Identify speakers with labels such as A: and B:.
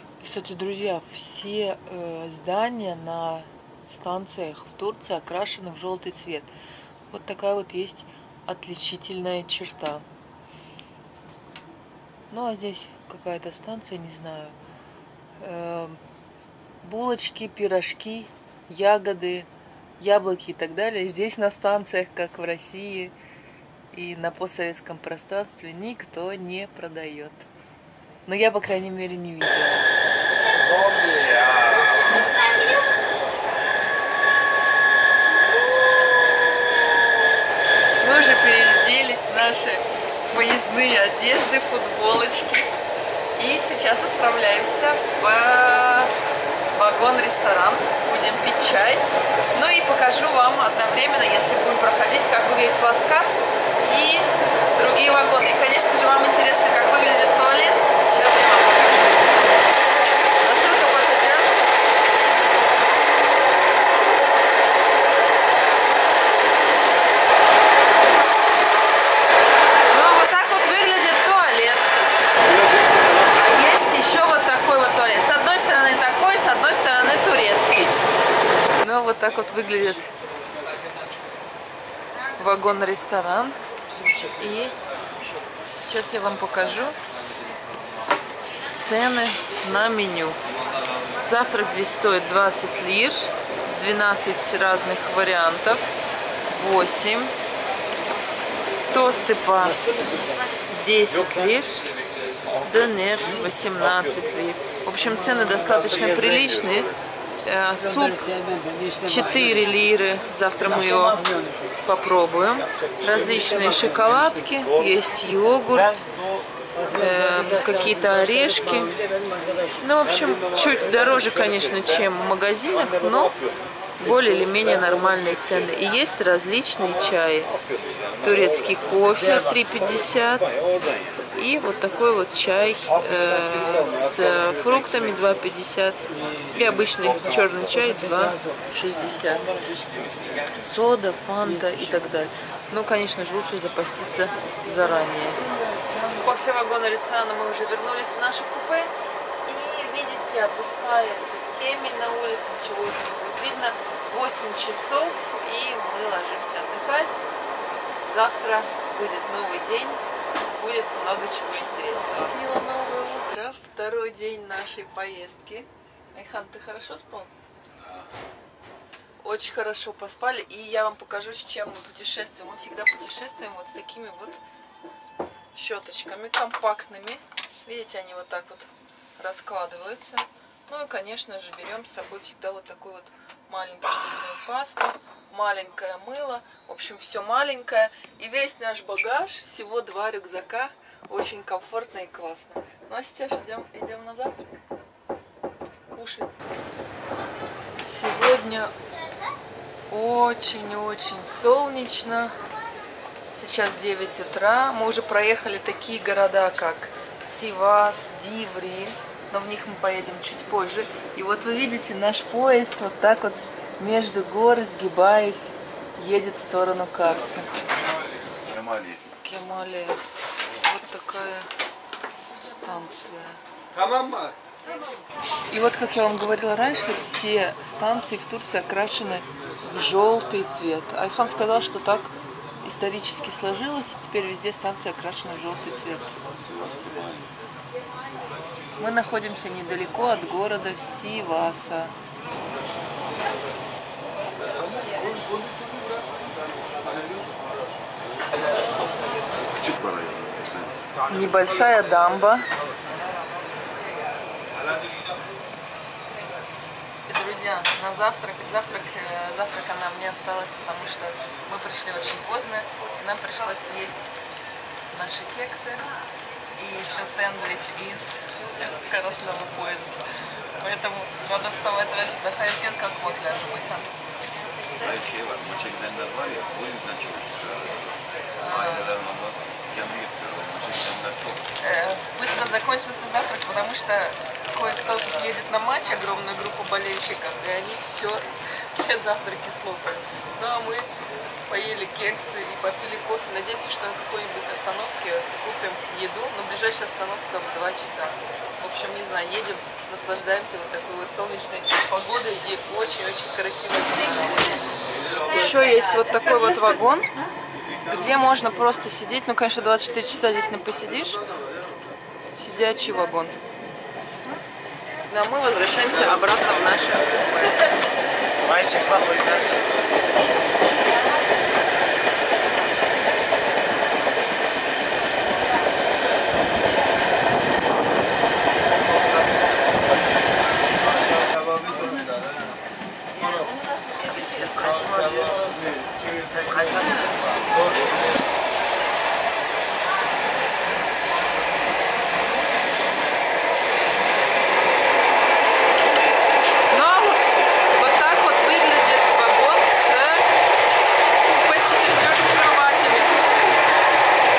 A: Кстати, друзья, все э, здания на станциях в Турции окрашены в желтый цвет. Вот такая вот есть отличительная черта. Ну а здесь какая-то станция, не знаю. Э, булочки, пирожки, ягоды, яблоки и так далее. Здесь на станциях, как в России и на постсоветском пространстве, никто не продает. Но я, по крайней мере, не видела. Мы уже переоделись наши поездные одежды, футболочки. И сейчас отправляемся в э, вагон-ресторан. Будем пить чай. Ну и покажу вам одновременно, если будем проходить, как выглядит плацкарт и другие вагоны. И, конечно же, вам интересно, как выглядит туалет. Сейчас я вам покажу. Насколько подойдет? Ну, вот так вот выглядит туалет. А есть еще вот такой вот туалет. С одной стороны такой, с одной стороны турецкий. Ну, вот так вот выглядит вагон-ресторан. И сейчас я вам покажу цены на меню. Завтрак здесь стоит 20 лир, с 12 разных вариантов, 8. Тосты по 10 лир, донер 18 лир. В общем, цены достаточно приличные. Э, Суп 4 лиры. Завтра мы его попробуем. Различные шоколадки, есть йогурт, э, какие-то орешки. Ну, в общем, чуть дороже, конечно, чем в магазинах, но более или менее нормальные цены. И есть различные чаи. Турецкий кофе 3,50 и вот такой вот чай э, с фруктами 2,50 и обычный черный чай 2,60 сода, фанта и так далее. Ну конечно же лучше запаститься заранее. После вагона ресторана мы уже вернулись в наше купе. И видите опускается темень на улице ничего уже не будет видно. 8 часов и мы ложимся отдыхать. Завтра будет новый день будет много чего интересного. Наступило новое утро, второй день нашей поездки. Айхан, ты хорошо спал? Очень хорошо поспали, и я вам покажу, с чем мы путешествуем. Мы всегда путешествуем вот с такими вот щеточками компактными. Видите, они вот так вот раскладываются. Ну и, конечно же, берем с собой всегда вот такую вот маленькую зубную пасту, маленькое мыло. В общем, все маленькое. И весь наш багаж, всего два рюкзака. Очень комфортно и классно. Ну а сейчас идем, идем на завтрак. Кушать. Сегодня очень-очень солнечно. Сейчас 9 утра. Мы уже проехали такие города, как Сивас, Диври. Но в них мы поедем чуть позже. И вот вы видите, наш поезд вот так вот между гор, сгибаясь, едет в сторону Карса.
B: Kemali.
A: Кемалия. Вот такая станция.
C: Mı?
A: И вот, как я вам говорила раньше, все станции в Турции окрашены в желтый цвет. Айхан сказал, что так исторически сложилось, и теперь везде станции окрашены в желтый цвет. Мы находимся недалеко от города Сиваса. Небольшая дамба. Друзья, на завтрак, завтрак, э, завтрака нам не осталось, потому что мы пришли очень поздно, и нам пришлось съесть наши кексы и еще сэндвич из скоростного поезда. Поэтому надо вставать раньше до Хайфкен, как вот там.
B: Hayır şey var, maça gidenler var ya, o yüzden çok Aileler namaz kendi getiriyorlar. Maça gidenler çok.
A: Быстро закончился завтрак, потому что кое-кто тут едет на матч, огромная группа болельщиков, и они все, все завтраки слопают. Ну а мы поели кексы и попили кофе. Надеемся, что на какой-нибудь остановке купим еду, но ближайшая остановка в 2 часа. В общем, не знаю, едем, наслаждаемся вот такой вот солнечной погодой и очень-очень красивой панорамой. Еще есть вот такой вот вагон, где можно просто сидеть. Ну, конечно, 24 часа здесь не посидишь. Сидячий вагон. Ну, а мы возвращаемся обратно в наше купе.
C: Vay çek bak o yüzden çek. Ses kaydına Ses kaydına
A: Ну, а вот, вот так вот выглядит вагон с купе с четырьмя кроватями.